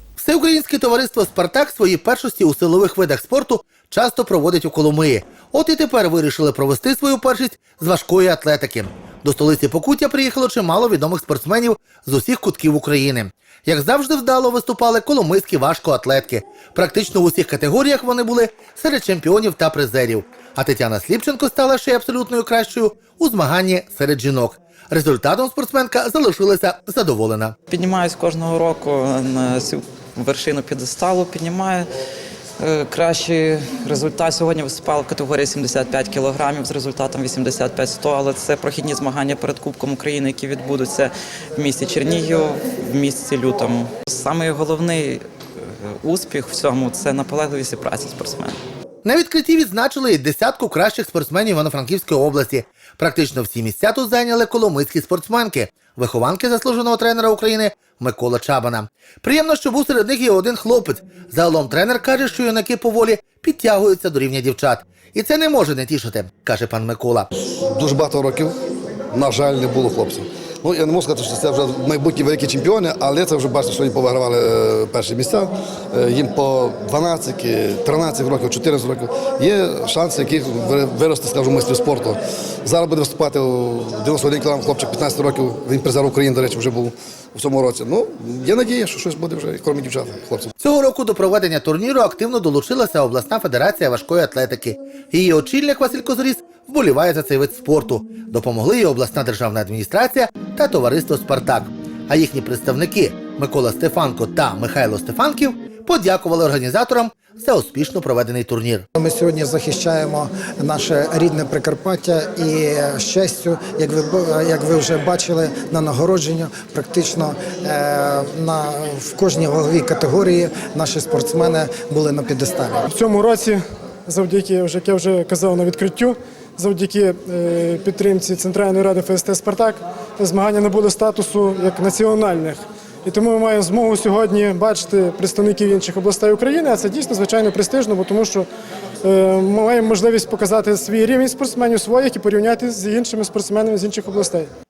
Всеукраїнське товариство Спартак свої першості у силових видах спорту часто проводить у Коломиї. От і тепер вирішили провести свою першість з важкої атлетики. До столиці Покуття приїхало чимало відомих спортсменів з усіх кутків України. Як завжди вдало виступали коломийські важкоатлетки. Практично в усіх категоріях вони були серед чемпіонів та призерів. А Тетяна Сліпченко стала ще й абсолютною кращою у змаганні серед жінок. Результатом спортсменка залишилася задоволена. Піднімаюсь кожного року на цю вершину підесталу, піднімаю. Е, Кращий результат сьогодні виступала в категорії 75 кілограмів з результатом 85-100, але це прохідні змагання перед Кубком України, які відбудуться в місті Чернігів в місті Лютому. Самий головний е, успіх в цьому це наполегливість і праця спортсмена. На відкритті відзначили і десятку кращих спортсменів Івано-Франківської області. Практично всі місця тут зайняли коломийські спортсменки, вихованки заслуженого тренера України Микола Чабана. Приємно, що був серед них і один хлопець. Загалом тренер каже, що юнаки поволі підтягуються до рівня дівчат. І це не може не тішити, каже пан Микола. дуже багато років, на жаль, не було хлопців. Ну, я не можу сказати, що це вже майбутні великі чемпіони, але це вже бачите, що вони повигравали е, перші місця. Е, їм по 12, 13 років, 14 років. Є шанси, яких ви- вирости, скажімо, майстрів спорту. Зараз буде виступати у 91 кг хлопчик 15 років. Він призер України, до речі, вже був у цьому році. Ну, є надія, що щось буде вже, крім дівчат, хлопців. Цього року до проведення турніру активно долучилася обласна федерація важкої атлетики. Її очільник Василь Козоріс вболіває за цей вид спорту. Допомогли і обласна державна адміністрація та товариство Спартак. А їхні представники Микола Стефанко та Михайло Стефанків подякували організаторам за успішно проведений турнір. Ми сьогодні захищаємо наше рідне Прикарпаття і з честю, як ви як ви вже бачили на нагородженню, практично е, на в кожній ваговій категорії наші спортсмени були на підесталі. В цьому році, завдяки, вже, як я вже казав на відкриттю, завдяки е, підтримці Центральної ради ФСТ Спартак, змагання набули статусу як національних. І тому ми маємо змогу сьогодні бачити представників інших областей України, а це дійсно звичайно престижно, бо тому що е, ми маємо можливість показати свій рівень спортсменів своїх і порівняти з іншими спортсменами з інших областей.